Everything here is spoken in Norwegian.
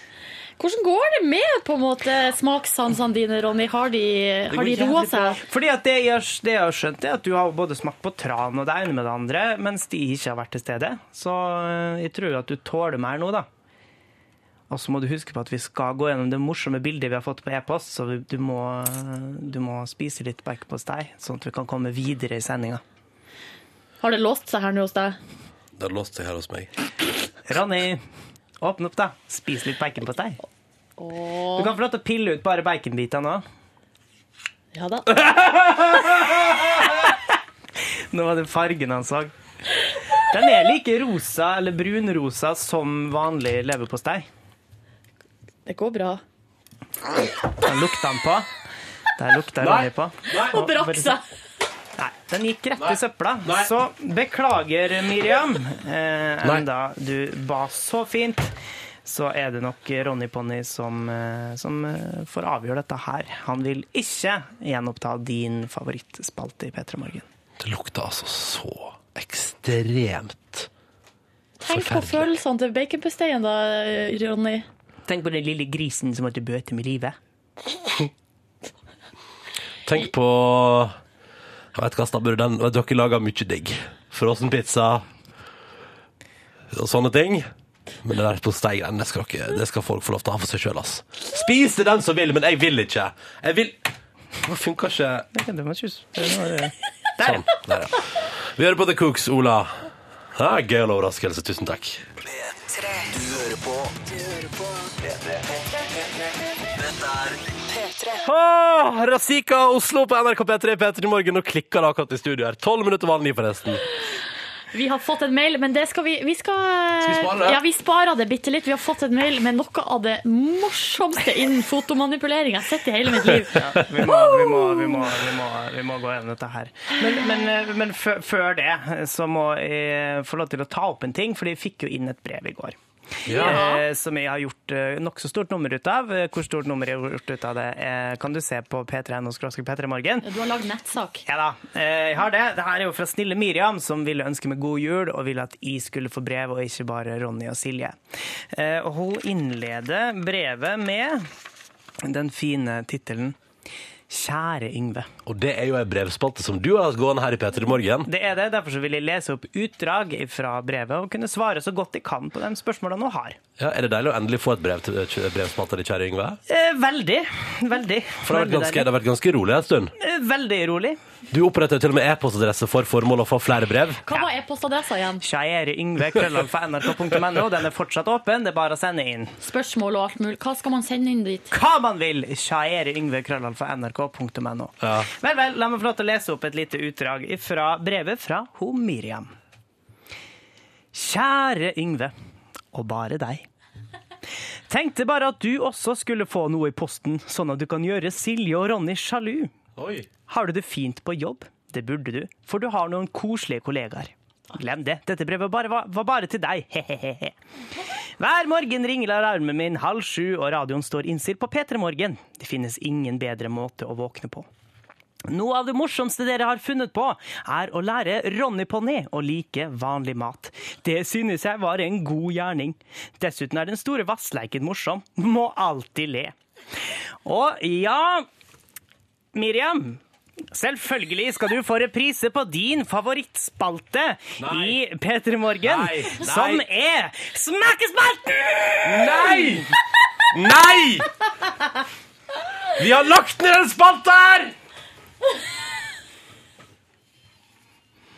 Hvordan går det med på en måte smakssansene dine, Ronny? Har de, har de roa seg? Fordi at det jeg, har- det jeg har skjønt, er at du har både smakt på tran og det ene med det andre, mens de ikke har vært til stede. Så eh, jeg tror at du tåler mer nå, da. Og så må du huske på at vi skal gå gjennom det morsomme bildet vi har fått på e-post, så vi- du må, du må spise litt baconpostei, sånn at vi kan komme videre i sendinga. Har det låst seg her nå hos deg? Det har låst seg her hos meg. Ronny, åpne opp, da. Spis litt baconpostei. Du kan få lov til å pille ut bare baconbiter nå. Ja da. Nå var det fargen han så. Den er like rosa eller brunrosa som vanlig leverpostei. Det går bra. Den lukta han på. Der lukta Ronny på. Og brakk seg. Nei, den gikk rett i søpla. Så beklager, Miriam. Eh, Nei. enda du ba så fint, så er det nok Ronny Ponni som, eh, som eh, får avgjøre dette her. Han vil ikke gjenoppta din favorittspalte i P3 Morgen. Det lukta altså så ekstremt Tenk på følelsene til baconposteien da, Ronny. Tenk på den lille grisen som måtte bøte med livet. Tenk på Jeg vet hva, Stabber, den Dere lager mye digg. Frossenpizza og sånne ting. Men det der posteigreiene, det, skal dere- det skal folk få lov til å ha for seg sjøl, ass. Spis det den som vil, men jeg vil ikke. Jeg vil Det funker ikke Det kan du må kysse. Det var det. sånn. Der, ja. Vi hører på The Cooks, Ola. Ja, gøy og overraskelse. Tusen takk. Tre. Du hører på. Du hører på. P3. Dette er P3. Ah, Razika Oslo på NRK P3 P3 i morgen. Nå klikker det akkurat i studio her. Tolv minutter var den i, forresten. Vi har fått en mail, men det skal vi Vi skal, Skal vi spare det? Ja, vi sparer det bitte litt. Vi har fått en mail med noe av det morsomste innen fotomanipulering jeg har sett i hele mitt liv. Ja, vi må, vi må, vi må, vi må, vi må gå gjennom dette her. Men, men, eh, men fø- før det eh, så må jeg få lov til å ta opp en ting, for jeg fikk jo inn et brev i går. Eh, som jeg har gjort eh, nokså stort nummer ut av. Eh, Hvor stort nummer jeg har gjort ut av det, eh, kan du se på p3.no p3morgen. Du har lagd nettsak. Ja da, eh, jeg har det. Det her er jo fra snille Miriam, som ville ønske meg god jul, og ville at jeg skulle få brev, og ikke bare Ronny og Silje. Eh, Og hun innleder brevet med den fine tittelen Kjære Yngve. Og det er jo ei brevspalte som du har hatt gående her i P3 Morgen. Det er det, derfor så vil jeg lese opp utdrag fra brevet og kunne svare så godt jeg kan på de spørsmålene hun har. Ja, er det deilig å endelig få et brev til et brevspalte av deg, kjære Yngve? Eh, veldig. Veldig. For det har, vært Veldig ganske, det deilig. har vært ganske rolig en stund. Eh, Veldig rolig. Du oppretter jo til og med e-postadresse for formål å få flere brev. Hva var e-postadressa igjen? Kjære Yngve, krøllalg for nrk.no. Den er fortsatt åpen, det er bare å sende inn. Spørsmål og alt mulig. Hva skal man sende inn dit? Hva man vil! Kjære Yngve, krøllalg for nrk.no. Ja. Vel, vel, la meg få lov til å lese opp et lite utdrag fra brevet fra ho Miriam. Kjære Yngve, og bare deg. Tenkte bare at du også skulle få noe i posten, sånn at du kan gjøre Silje og Ronny sjalu. Oi. Har du det fint på jobb? Det burde du, for du har noen koselige kollegaer. Glem det. Dette brevet bare var, var bare til deg. Hehehe. Hver morgen ringer alarmen min halv sju, og radioen står innstilt på P3 Morgen. Det finnes ingen bedre måte å våkne på. Noe av det morsomste dere har funnet på, er å lære Ronny Ponné å like vanlig mat. Det synes jeg var en god gjerning. Dessuten er den store vassleiken morsom. Må alltid le. Og ja, Miriam. Selvfølgelig skal du få reprise på din favorittspalte i P3 Morgen, Nei, nei. som er Smakkespalten! Nei! Nei! Vi har lagt ned en spalte her!